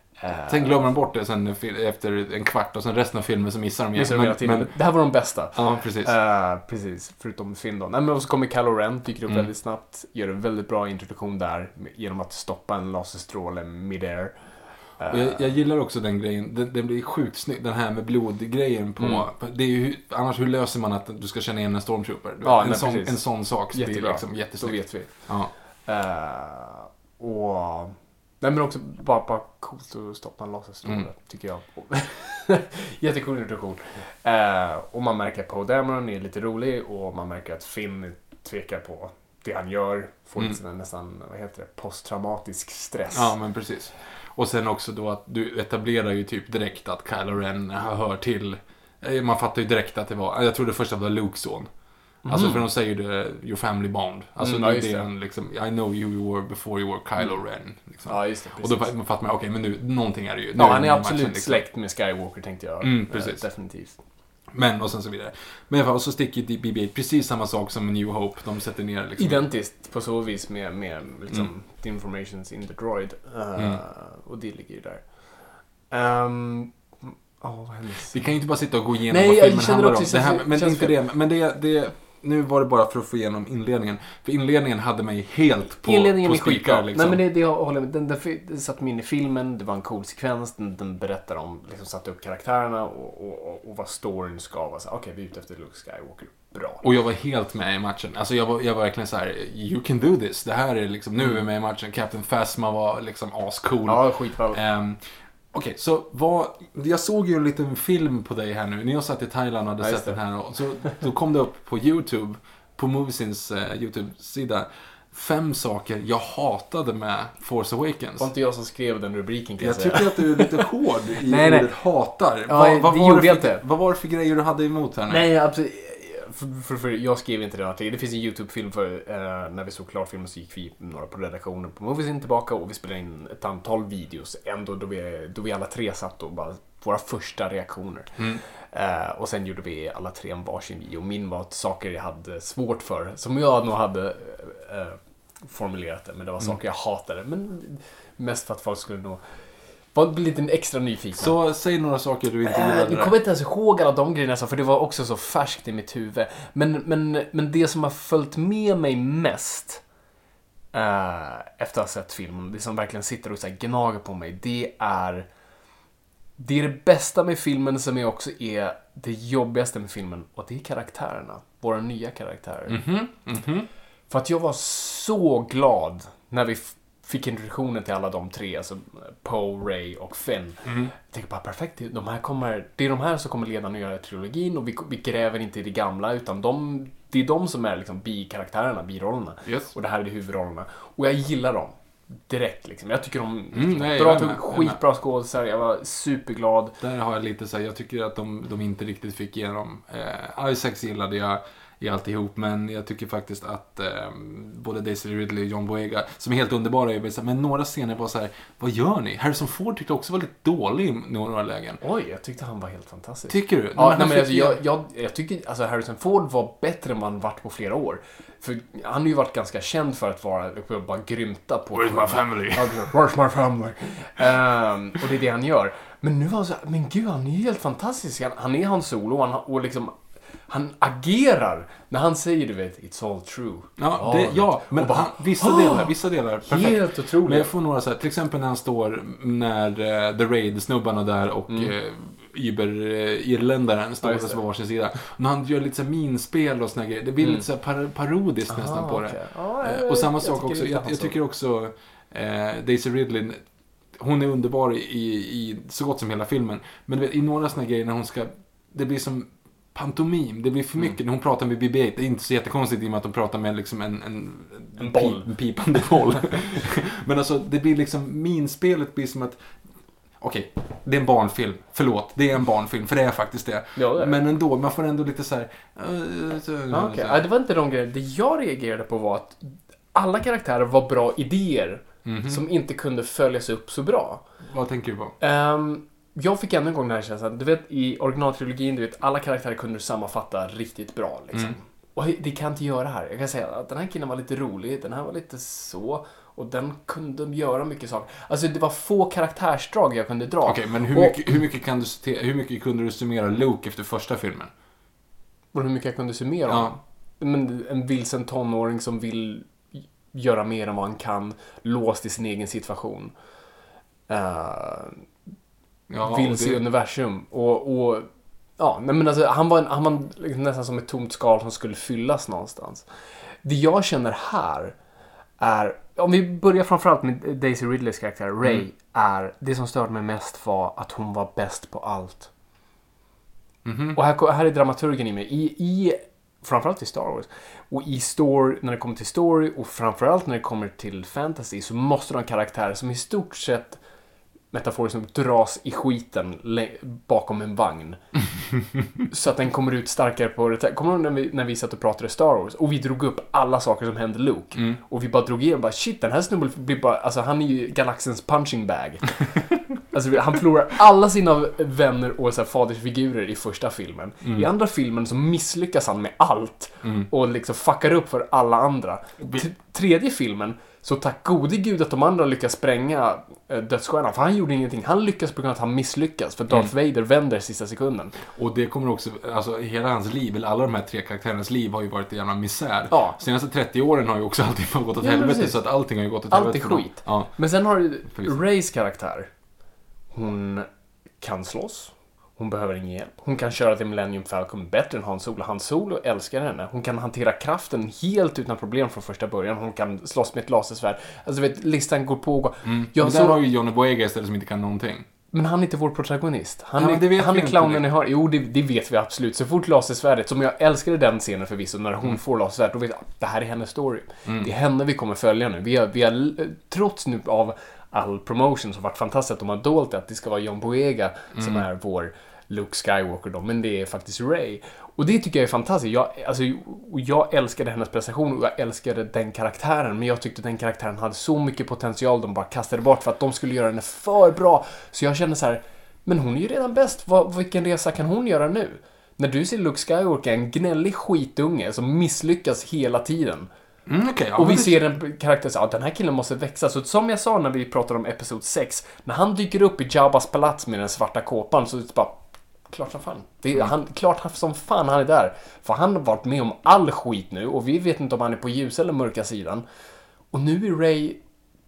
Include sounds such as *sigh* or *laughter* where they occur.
Eh, Sen glömmer de bort det sen efter en kvart och sen resten av filmen så missar de igen. missar de hela tiden. det här var de bästa. ja, precis. Eh, precis, förutom Finn då. Nej, men så kommer Kylo Ren, dyker upp Mm. väldigt snabbt, gör en väldigt bra introduktion där genom att stoppa en laserstråle mid-air. Och Jag, jag gillar också den grejen. Den, den blir sjukt snygg. Den här med blodgrejen på... Mm. Det är ju, annars hur löser man att du ska känna igen en stormtrooper? Ja, en, nej, sån, en sån sak blir Jättebra. liksom så jättesnyggt. vet vi. Ja. Eh, och... Nej men också bara, bara coolt att stoppa en laserstråle, Mm. tycker jag. *laughs* Jättecool introduktion. Eh, och man märker att Poe Dameron är lite rolig och man märker att Finn tvekar på det han gör. Får Mm. här nästan, vad heter det, posttraumatisk stress. ja, men precis. Och sen också då att du etablerar ju typ direkt att Kylo Ren hör till... eh, Man fattar ju direkt att det var... Jag trodde först att det var Lukes son. Alltså för de säger det, your family bond. Alltså Mm, det är det han liksom, I know you you were before you were Kylo Ren. Liksom. Ja, just det. och då fa- fattar man, okej men nu, någonting är det ju. Nu Ja, han är matchen, absolut liksom. släkt med Skywalker tänkte jag. Mm, Eh, precis. definitivt. Men, och sen så vidare. Men i alla fall, så sticker BB-8 precis samma sak som New Hope. De sätter ner liksom. Identiskt på så vis med, med liksom, Mm. the informations in the droid. Eh, Mm. Och det ligger ju där. Um, oh, vad Vi kan ju inte bara sitta och gå igenom Nej, vad jag filmen känner handlar om. Det här, men inte det. Men det, det, nu var det bara för att få igenom inledningen. För inledningen hade mig helt på, Inledningen på är skitbra. Liksom. Nej, men det, det jag håller med. Den, den, den satt mig in i filmen, det var en cool sekvens, den, den berättar om, liksom satte upp karaktärerna och, och, och, och vad storyn ska vara. Okej, vi är ute efter Luke Skywalker. Bra. Och jag var helt med i matchen. Alltså jag var, jag var verkligen så här: you can do this. Det här är liksom, nu är vi med i matchen. Captain Phasma var liksom ascool. Ja, skitbra. Ehm, Okej, så vad... Jag såg ju en liten film på dig här nu. När jag satt i Thailand och hade Ja, just sett den det. här. Och så, då kom det upp på YouTube, på Moviesins eh, YouTube-sida. Fem saker jag hatade med Force Awakens. var inte jag som skrev den rubriken kan jag, Jag säga. tycker att du är lite *laughs* hård i Nej, nej. ordet hatar. Ja, vad, det gjorde jag för, inte. vad var det för grejer du hade emot här nu? Nej, absolut. För, för, för, jag skrev inte den artikeln. Det finns en YouTube-film för eh, när vi såg klart filmen så gick vi några på redaktionen på Moviesin tillbaka och vi spelade in ett antal videos. Ändå då vi, då vi alla tre satt och bara våra första reaktioner. Mm. Eh, och sen gjorde vi alla tre en varsin video. Min var saker jag hade svårt för. Som jag nog hade eh, formulerat det. Men det var Mm. saker jag hatade. Men mest för att folk skulle nog vara lite extra nyfikna. Så säg några saker du inte Äh, gillade. nu där. kommer inte ens ihåg alla de grejerna, för det var också så färskt i mitt huvud. Men, men, men det som har följt med mig mest eh, efter att ha sett filmen, det som verkligen sitter och så gnager på mig, det är det är det bästa med filmen som är också är det jobbigaste med filmen och det är karaktärerna. Våra nya karaktärer. Mhm, mhm. För att jag var så glad när vi fick introduktionen till alla de tre, alltså Poe, Ray och Finn. Mm. Jag tänkte bara perfekt, de här kommer, det är de här som kommer leda nya trilogin och vi, vi gräver inte i det gamla utan de, det är de som är liksom bikaraktärerna, birollerna. Yes. Och det här är huvudrollerna. Och jag gillar dem. Direkt liksom. Jag tycker de Mm, nej, bra med. skitbra skådisar, jag var superglad. Där har jag lite så här, jag tycker att de, de inte riktigt fick igenom. Eh, Isaacs gillade jag i alltihop, men jag tycker faktiskt att eh, både Daisy Ridley och John Boyega, som är helt underbara, är men några scener var så här, vad gör ni? Harrison Ford tyckte också var lite dålig i några lägen. Oj, jag tyckte han var helt fantastisk. Tycker du? Ja, nej, men alltså, jag, jag, jag tycker alltså Harrison Ford var bättre än vad han varit på flera år. För han har ju varit ganska känd för att vara, bara grymta på... Where's my family? Where's my family? Ehm, och det är det han gör. Men nu var han så här, men gud han är ju helt fantastisk. Han, han är hans solo och, han, och liksom, han agerar när han säger du vet, it's all true. Ja, det, ja men bara, han, vissa "Ah!" delar, vissa delar, perfekt. Helt otroligt. Men jag får några så här, till exempel när han står när uh, The Raid-snubbarna där och mm. uh, Iber-irländaren står Ja, på just det. varsin sida. När han gör lite så här minspel och såna grejer. Det blir Mm. lite så par parodiskt nästan Ah, på det. okej. Ja, Eh, jag- och samma sak också, jag, jag tycker också eh, Daisy Ridley, hon är underbar i, i så gott som hela filmen. Men du vet, i några såna grejer när hon ska, det blir som pantomim. Det blir för Mm. mycket. När hon pratar med BB-8, det är inte så jättekonstigt i och med att de pratar med liksom en, en, En boll. Pi, en pipande boll. *laughs* Men alltså, det blir liksom, minspelet blir som att Okej, det är en barnfilm. Förlåt, det är en barnfilm, för det är faktiskt det. Ja, det är. Men ändå, man får ändå lite så här... eh, Ah, okej. så Ja, det var inte de grejerna. Det jag reagerade på var att alla karaktärer var bra idéer Mhm. som inte kunde följas upp så bra. Vad tänker du på? Ehm, jag fick ännu en gång den här känslan. Du vet, i originaltrilogin, du vet, alla karaktärer kunde du sammanfatta riktigt bra. Liksom. Mm. Och det kan jag inte göra här. Jag kan säga att den här killen var lite rolig, den här var lite så. Och den kunde göra mycket saker. Alltså det var få karaktärsdrag jag kunde dra. Okej, men hur Och- mycket, hur, mycket kan du, hur mycket kunde du summera Luke efter första filmen? Och hur mycket jag kunde summera. Ja. Men en vilsen tonåring som vill göra mer än vad han kan, låst i sin egen situation. Uh, Ja, vill och se det- universum. Och, och ja, nej men alltså, han var, en, han var liksom nästan som ett tomt skal som skulle fyllas någonstans. Det jag känner här är, om vi börjar framförallt med Daisy Ridleys karaktär, Ray, Mm. är, det som störde mig mest var att hon var bäst på allt. Mhm. Och här, här är dramaturgen i mig. I, i, framförallt i Star Wars. Och i story, när det kommer till story och framförallt när det kommer till fantasy så måste du ha en karaktär som i stort sett metaforiskt nog dras i skiten bakom en vagn. *laughs* så att den kommer ut starkare på det. Kommer du när vi, när vi satt och pratade Star Wars och vi drog upp alla saker som hände Luke? Och vi bara drog igenom bara shit den här snubben blir bara, alltså han är ju galaxens punching bag. *laughs* Alltså, han förlorar alla sina vänner och så här, fadersfigurer i första filmen. I andra filmen så misslyckas han med allt och liksom fuckar upp för alla andra. T- tredje filmen så tack gode gud att de andra lyckas spränga äh, dödsstjärnan, för han gjorde ingenting. Han lyckas på grund av att han misslyckas, för Darth Vader vänder sista sekunden. Och det kommer också, alltså hela hans liv, eller alla de här tre karaktärernas liv har ju varit en jävla misär. Ja. Senaste 30 åren har ju också *laughs* allting gått åt Ja, helvete, så att allting har ju gått åt Allt helvete är för dem. skit. Ja. Men sen har du. Rays karaktär. Hon kan slåss. Hon behöver ingen hjälp. Hon kan köra till Millennium Falcon bättre än Han Solo. Han Solo älskar henne. Hon kan hantera kraften helt utan problem från första början. Hon kan slåss med ett lasersvärd. Alltså vet, listan går på och går. Jag Mm. Men såg- där har ju Johnny Boyega istället som inte kan någonting. Men han är inte vår protagonist. Han Ja, men är, han är clownen i hör. Jo, det, det vet vi absolut. Så fort lasersvärdet, som jag älskade den scenen förvisso, när hon Mm. får lasersvärd, då vet jag att det här är hennes story. Det är henne vi kommer följa nu. Vi har, vi har, trots nu av all promotion som varit fantastiskt att de har dolt det, att det ska vara John Boyega som Mm. är vår Luke Skywalker då, men det är faktiskt Ray. Och det tycker jag är fantastiskt. Jag, alltså, jag älskade hennes prestation och jag älskade den karaktären, men jag tyckte den karaktären hade så mycket potential de bara kastade bort för att de skulle göra henne för bra. Så jag kände så här, men hon är ju redan bäst. Vad, vilken resa kan hon göra nu? När du ser Luke Skywalker, en gnällig skitunge som misslyckas hela tiden. Mm, okej, ja, och vi det- ser en karaktär så ja, den här killen måste växa. Så som jag sa när vi pratade om Episod 6, när han dyker upp i Jabbas palats med den svarta kåpan så det bara, klart som fan. Det Mm. är, han, klart som fan han är där. För han har varit med om all skit nu och vi vet inte om han är på ljus eller mörka sidan. Och nu är Ray